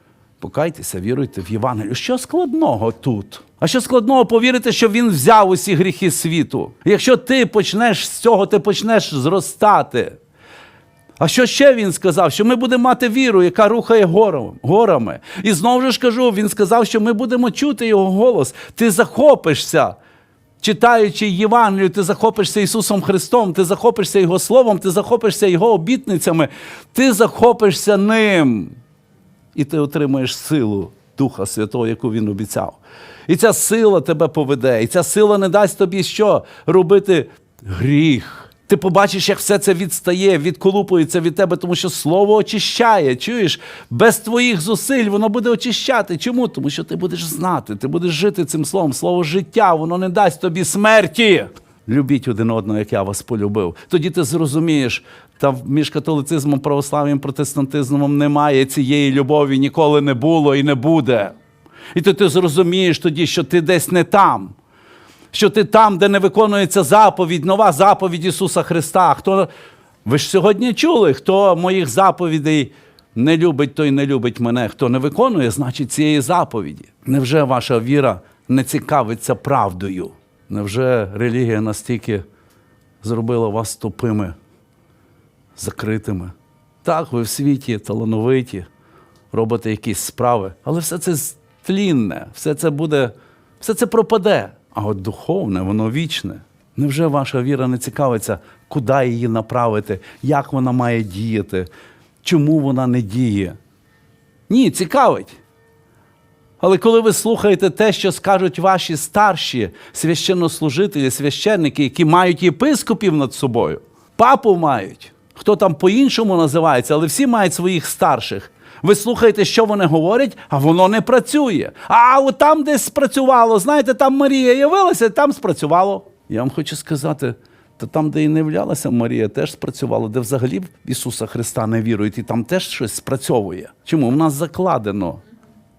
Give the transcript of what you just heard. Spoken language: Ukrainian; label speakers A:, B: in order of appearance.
A: Покайтеся, віруйте в Євангелію. Що складного тут? А що складного повірити, що він взяв усі гріхи світу? Якщо ти почнеш з цього, ти почнеш зростати. А що ще він сказав? Що ми будемо мати віру, яка рухає горами. І знову ж кажу, він сказав, що ми будемо чути його голос. Ти захопишся. Читаючи Євангелію, ти захопишся Ісусом Христом, ти захопишся Його Словом, ти захопишся Його обітницями, ти захопишся ним. І ти отримаєш силу Духа Святого, яку Він обіцяв. І ця сила тебе поведе, і ця сила не дасть тобі що? Робити гріх. Ти побачиш, як все це відстає, відколупується від тебе, тому що слово очищає. Чуєш, без твоїх зусиль воно буде очищати. Чому? Тому що ти будеш знати, ти будеш жити цим словом. Слово життя, воно не дасть тобі смерті. Любіть один одного, як я вас полюбив. Тоді ти зрозумієш, та між католицизмом, православ'ям, протестантизмом немає цієї любові, ніколи не було і не буде. І то ти зрозумієш тоді, що ти десь не там. Що ти там, де не виконується заповідь, нова заповідь Ісуса Христа. Хто... Ви ж сьогодні чули, хто моїх заповідей не любить, той не любить мене. Хто не виконує, значить цієї заповіді. Невже ваша віра не цікавиться правдою? Невже релігія настільки зробила вас тупими, закритими? Так, ви в світі талановиті, робите якісь справи, але все це тлінне, все це буде, все це пропаде. А от духовне, воно вічне. Невже ваша віра не цікавиться, куди її направити, як вона має діяти, чому вона не діє? Ні, цікавить. Але коли ви слухаєте те, що скажуть ваші старші священнослужителі, священники, які мають єпископів над собою, папу мають, хто там по-іншому називається, але всі мають своїх старших. Ви слухаєте, що вони говорять, а воно не працює. А от там десь спрацювало. Знаєте, там Марія явилася, там спрацювало. Я вам хочу сказати, то там, де і не являлася Марія, теж спрацювало, де взагалі в Ісуса Христа не вірують, і там теж щось спрацьовує. Чому? В нас закладено